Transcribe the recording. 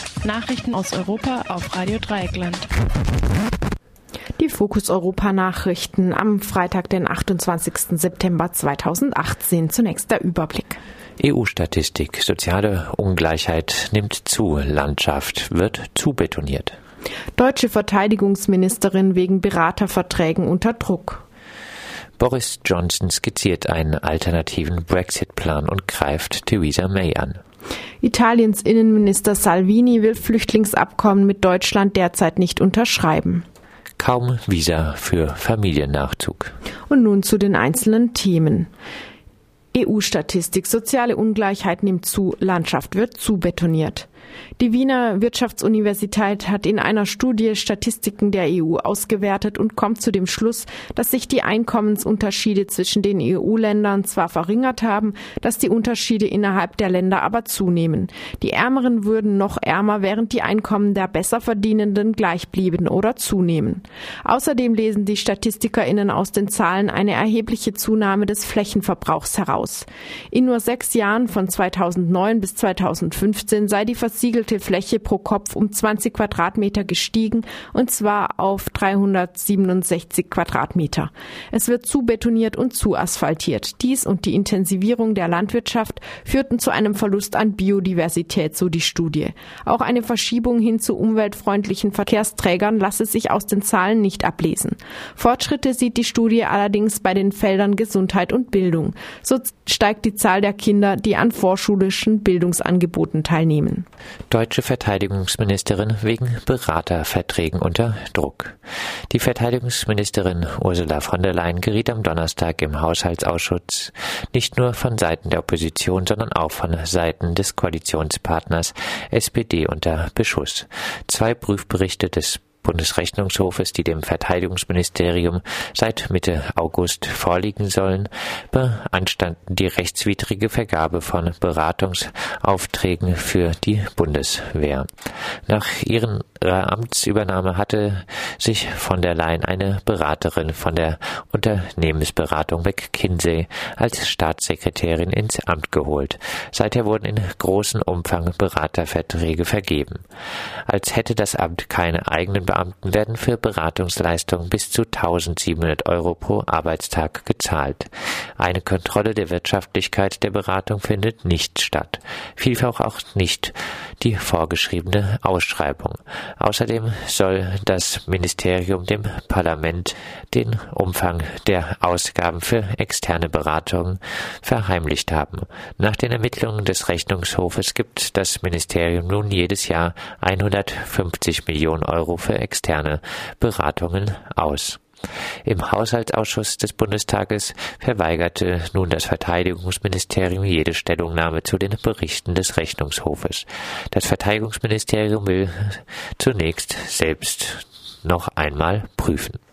Nachrichten aus Europa auf Radio Dreieckland. Die Fokus Europa Nachrichten am Freitag, den 28. September 2018. Zunächst der Überblick. EU-Statistik. Soziale Ungleichheit nimmt zu. Landschaft wird zubetoniert. Deutsche Verteidigungsministerin wegen Beraterverträgen unter Druck. Boris Johnson skizziert einen alternativen Brexit-Plan und greift Theresa May an. Italiens Innenminister Salvini will Flüchtlingsabkommen mit Deutschland derzeit nicht unterschreiben. Kaum Visa für Familiennachzug. Und nun zu den einzelnen Themen. EU-Statistik. Soziale Ungleichheit nimmt zu, Landschaft wird zubetoniert. Die Wiener Wirtschaftsuniversität hat in einer Studie Statistiken der EU ausgewertet und kommt zu dem Schluss, dass sich die Einkommensunterschiede zwischen den EU-Ländern zwar verringert haben, dass die Unterschiede innerhalb der Länder aber zunehmen. Die Ärmeren würden noch ärmer, während die Einkommen der Besserverdienenden gleich blieben oder zunehmen. Außerdem lesen die StatistikerInnen aus den Zahlen eine erhebliche Zunahme des Flächenverbrauchs heraus. In nur sechs Jahren von 2009 bis 2015 sei die versiegelte Fläche pro Kopf um 20 Quadratmeter gestiegen und zwar auf 367 Quadratmeter. Es wird zu betoniert und zu asphaltiert. Dies und die Intensivierung der Landwirtschaft führten zu einem Verlust an Biodiversität, so die Studie. Auch eine Verschiebung hin zu umweltfreundlichen Verkehrsträgern lasse sich aus den Zahlen nicht ablesen. Fortschritte sieht die Studie allerdings bei den Feldern Gesundheit und Bildung. So steigt die Zahl der Kinder, die an vorschulischen Bildungsangeboten teilnehmen. Deutsche Verteidigungsministerin wegen Beraterverträgen unter Druck. Die Verteidigungsministerin Ursula von der Leyen geriet am Donnerstag im Haushaltsausschuss nicht nur von Seiten der Opposition, sondern auch von Seiten des Koalitionspartners SPD unter Beschuss. Zwei Prüfberichte des Bundesrechnungshofes, die dem Verteidigungsministerium seit Mitte August vorliegen sollen, beanstanden die rechtswidrige Vergabe von Beratungsaufträgen für die Bundeswehr. Nach ihrer Amtsübernahme hatte sich von der Leyen eine Beraterin von der Unternehmensberatung McKinsey als Staatssekretärin ins Amt geholt. Seither wurden in großem Umfang Beraterverträge vergeben. Als hätte das Amt keine eigenen Beamten werden für Beratungsleistungen bis zu 1700 Euro pro Arbeitstag gezahlt. Eine Kontrolle der Wirtschaftlichkeit der Beratung findet nicht statt. Vielfach auch nicht die vorgeschriebene Ausschreibung. Außerdem soll das Ministerium dem Parlament den Umfang der Ausgaben für externe Beratungen verheimlicht haben. Nach den Ermittlungen des Rechnungshofes gibt das Ministerium nun jedes Jahr 150 Millionen Euro für externe Beratungen aus. Im Haushaltsausschuss des Bundestages verweigerte nun das Verteidigungsministerium jede Stellungnahme zu den Berichten des Rechnungshofes. Das Verteidigungsministerium will zunächst selbst noch einmal prüfen.